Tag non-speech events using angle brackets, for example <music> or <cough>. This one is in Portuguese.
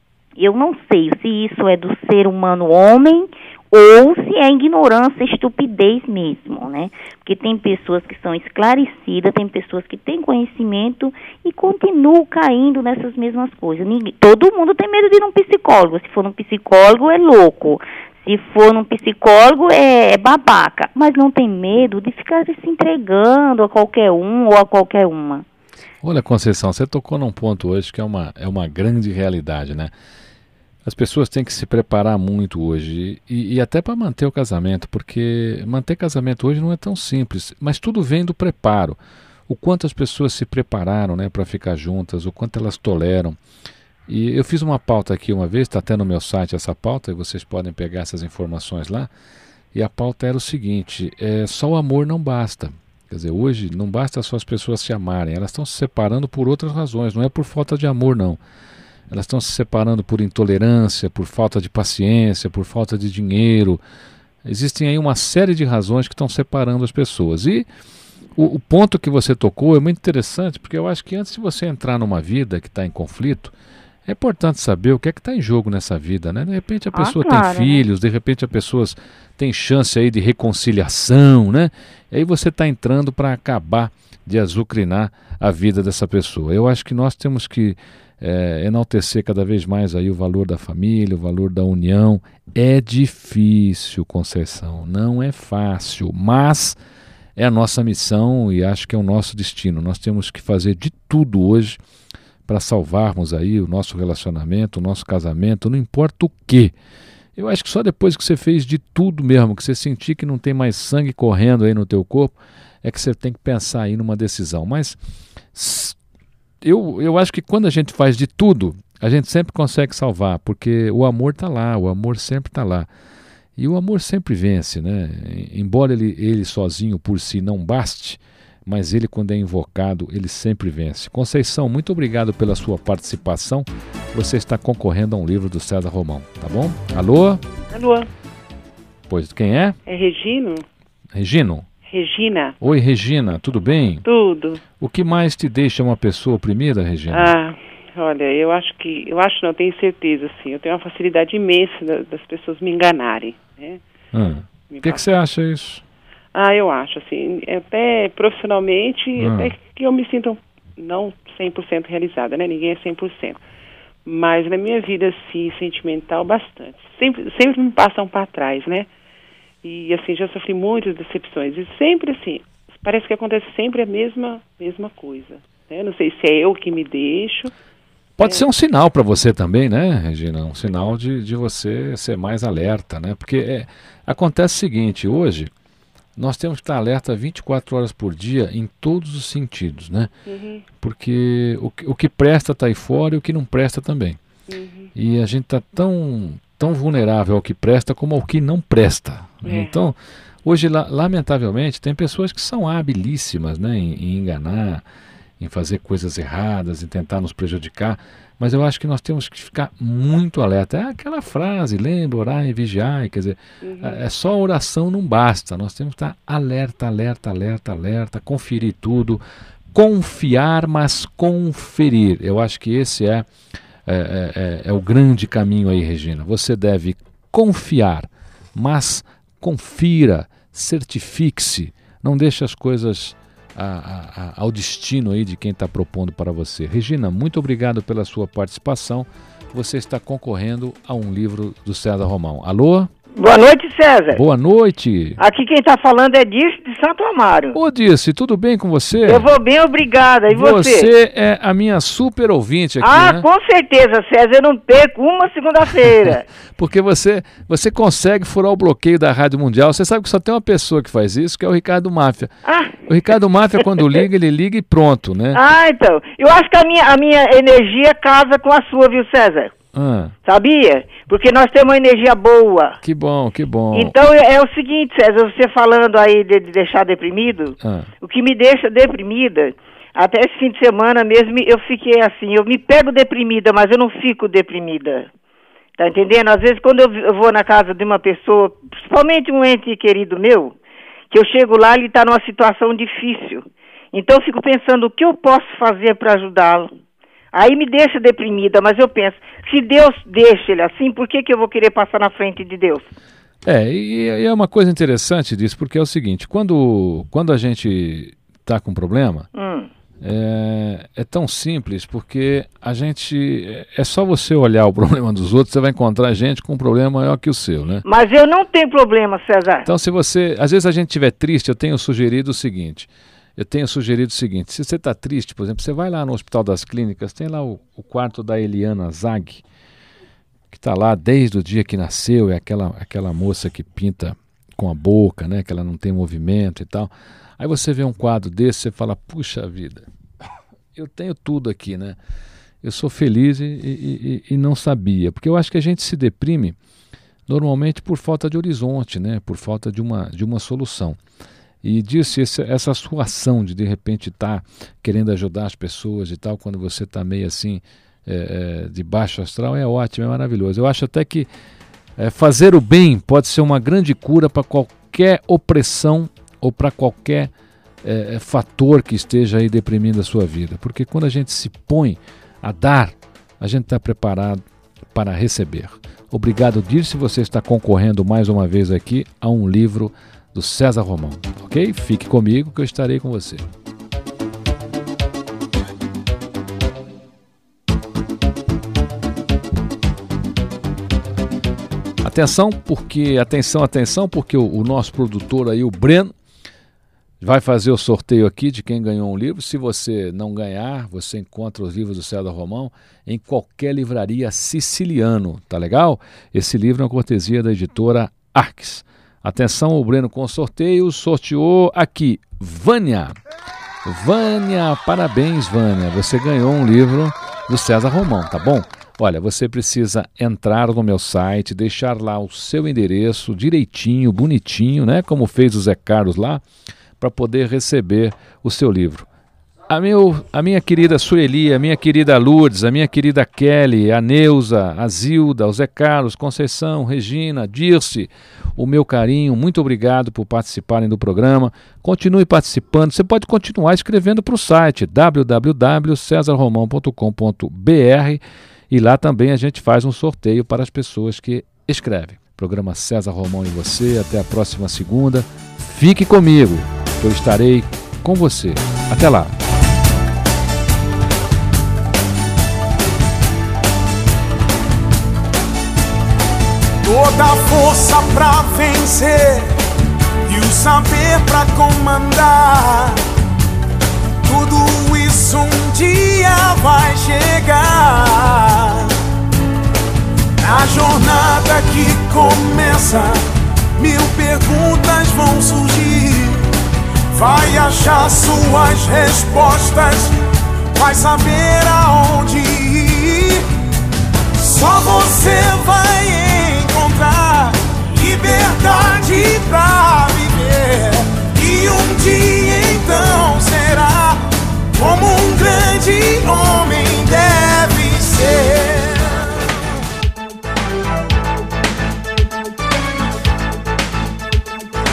Eu não sei se isso é do ser humano homem ou se é ignorância, estupidez mesmo, né? Porque tem pessoas que são esclarecidas, tem pessoas que têm conhecimento e continuam caindo nessas mesmas coisas. Ninguém, todo mundo tem medo de ir num psicólogo. Se for num psicólogo, é louco. Se for num psicólogo, é, é babaca. Mas não tem medo de ficar se entregando a qualquer um ou a qualquer uma. Olha, Conceição, você tocou num ponto hoje que é uma, é uma grande realidade, né? As pessoas têm que se preparar muito hoje e, e até para manter o casamento, porque manter casamento hoje não é tão simples, mas tudo vem do preparo. O quanto as pessoas se prepararam né, para ficar juntas, o quanto elas toleram. E eu fiz uma pauta aqui uma vez, está até no meu site essa pauta, e vocês podem pegar essas informações lá. E a pauta era o seguinte: é, só o amor não basta. Quer dizer, hoje não basta só as pessoas se amarem, elas estão se separando por outras razões, não é por falta de amor, não. Elas estão se separando por intolerância, por falta de paciência, por falta de dinheiro. Existem aí uma série de razões que estão separando as pessoas. E o, o ponto que você tocou é muito interessante, porque eu acho que antes de você entrar numa vida que está em conflito, é importante saber o que é que está em jogo nessa vida, né? De repente a ah, pessoa ah, claro, tem né? filhos, de repente a pessoa tem chance aí de reconciliação, né? E aí você está entrando para acabar de azucrinar a vida dessa pessoa. Eu acho que nós temos que é, enaltecer cada vez mais aí o valor da família, o valor da união. É difícil, Conceição, não é fácil, mas é a nossa missão e acho que é o nosso destino. Nós temos que fazer de tudo hoje para salvarmos aí o nosso relacionamento, o nosso casamento, não importa o que. Eu acho que só depois que você fez de tudo mesmo, que você sentir que não tem mais sangue correndo aí no teu corpo, é que você tem que pensar aí numa decisão. Mas eu, eu acho que quando a gente faz de tudo, a gente sempre consegue salvar, porque o amor está lá, o amor sempre está lá. E o amor sempre vence, né? Embora ele, ele sozinho por si não baste, mas ele, quando é invocado, ele sempre vence. Conceição, muito obrigado pela sua participação. Você está concorrendo a um livro do César Romão, tá bom? Alô? Alô? Pois, quem é? É Regino. Regino? Regina. Oi, Regina, tudo bem? Tudo. O que mais te deixa uma pessoa oprimida, Regina? Ah, olha, eu acho que, eu acho não, tenho certeza, sim. Eu tenho uma facilidade imensa das pessoas me enganarem, né? Ah. O que, que você acha isso? Ah, eu acho, assim, até profissionalmente, ah. até que eu me sinto não 100% realizada, né? Ninguém é 100%. Mas na minha vida, sim, sentimental, bastante. Sempre, sempre me passam para trás, né? E, assim, já sofri muitas decepções. E sempre, assim, parece que acontece sempre a mesma, mesma coisa. Né? Não sei se é eu que me deixo. Pode é. ser um sinal para você também, né, Regina? Um sinal de, de você ser mais alerta, né? Porque é, acontece o seguinte, hoje nós temos que estar alerta 24 horas por dia em todos os sentidos, né? Uhum. Porque o, o que presta está aí fora e o que não presta também. Uhum. E a gente está tão, tão vulnerável ao que presta como ao que não presta. É. Então, hoje, lamentavelmente, tem pessoas que são habilíssimas né, em, em enganar, em fazer coisas erradas, em tentar nos prejudicar. Mas eu acho que nós temos que ficar muito alerta. É aquela frase, lembra, orar e vigiar. Quer dizer, uhum. é só oração não basta. Nós temos que estar alerta, alerta, alerta, alerta, conferir tudo. Confiar, mas conferir. Eu acho que esse é, é, é, é, é o grande caminho aí, Regina. Você deve confiar, mas confira, certifique-se. Não deixe as coisas a, a, ao destino aí de quem está propondo para você. Regina, muito obrigado pela sua participação. Você está concorrendo a um livro do César Romão. Alô? Boa noite, César. Boa noite. Aqui quem está falando é Dirce de Santo Amaro. Ô, Dirce, tudo bem com você? Eu vou bem, obrigada. E você? Você é a minha super ouvinte aqui, Ah, né? com certeza, César. Eu não perco uma segunda-feira. <laughs> Porque você, você consegue furar o bloqueio da Rádio Mundial. Você sabe que só tem uma pessoa que faz isso, que é o Ricardo Máfia. Ah. O Ricardo Máfia, quando liga, ele liga e pronto, né? Ah, então. Eu acho que a minha, a minha energia casa com a sua, viu, César? Ah, Sabia? Porque nós temos uma energia boa. que bom, que bom. Então é, é o seguinte, César, você falando aí de, de deixar deprimido, Ah. o que me deixa deprimida, até esse fim de semana mesmo eu fiquei assim, eu me pego deprimida, mas eu não fico deprimida. Tá entendendo? Às vezes quando eu, vou na casa de uma pessoa, principalmente um ente querido meu, que eu chego lá, ele está numa situação difícil. Então eu fico pensando o que eu posso fazer para ajudá-lo. Aí me deixa deprimida, mas eu penso, se Deus deixa ele assim, por que, que eu vou querer passar na frente de Deus? É, e, e é uma coisa interessante disso, porque é o seguinte, quando, quando a gente está com problema, Hum. é, é tão simples, porque a gente. É, é só você olhar o problema dos outros, você vai encontrar gente com um problema maior que o seu, né? Mas eu não tenho problema, César. Então, se você. Às vezes a gente estiver triste, eu tenho sugerido o seguinte. Eu tenho sugerido o seguinte: se você está triste, por exemplo, você vai lá no Hospital das Clínicas, tem lá o, o quarto da Eliana Zag, que está lá desde o dia que nasceu, é aquela, aquela moça que pinta com a boca, né? Que ela não tem movimento e tal. Aí você vê um quadro desse, você fala, puxa vida, eu tenho tudo aqui, né? Eu sou feliz e, e, e, e não sabia. Porque eu acho que a gente se deprime normalmente por falta de horizonte, né? Por falta de uma, de uma solução. E disse essa, essa sua ação de de repente estar querendo ajudar as pessoas e tal, quando você está meio assim é, é, de baixo astral, é ótimo, é maravilhoso. Eu acho até que é, fazer o bem pode ser uma grande cura para qualquer opressão ou para qualquer é, é, fator que esteja aí deprimindo a sua vida. Porque quando a gente se põe a dar, a gente está preparado para receber. Obrigado, Dirce, você está concorrendo mais uma vez aqui a um livro do César Romão, ok? Fique comigo que eu estarei com você. Atenção, porque atenção, atenção, porque o, o nosso produtor aí, o Breno, vai fazer o sorteio aqui de quem ganhou um livro. Se você não ganhar, você encontra os livros do César Romão em qualquer livraria siciliano, tá legal? Esse livro é uma cortesia da editora Arques. Atenção, o Breno com sorteio sorteou aqui Vânia. Vânia, parabéns, Vânia. Você ganhou um livro do César Romão, tá bom? Olha, você precisa entrar no meu site, deixar lá o seu endereço direitinho, bonitinho, né? Como fez o Zé Carlos lá, para poder receber o seu livro. A, meu, a minha querida Sueli, a minha querida Lourdes, a minha querida Kelly, a Neuza, a Zilda, o Zé Carlos, Conceição, Regina, Dirce, o meu carinho, muito obrigado por participarem do programa. Continue participando. Você pode continuar escrevendo para o site www.cesarromão.com.br e lá também a gente faz um sorteio para as pessoas que escrevem. Programa César Romão e você. Até a próxima segunda. Fique comigo, eu estarei com você. Até lá. Toda a força pra vencer e o saber pra comandar. Tudo isso um dia vai chegar. Na jornada que começa, mil perguntas vão surgir. Vai achar suas respostas, vai saber aonde ir. Só você vai liberdade pra viver. E um dia então será como um grande homem deve ser.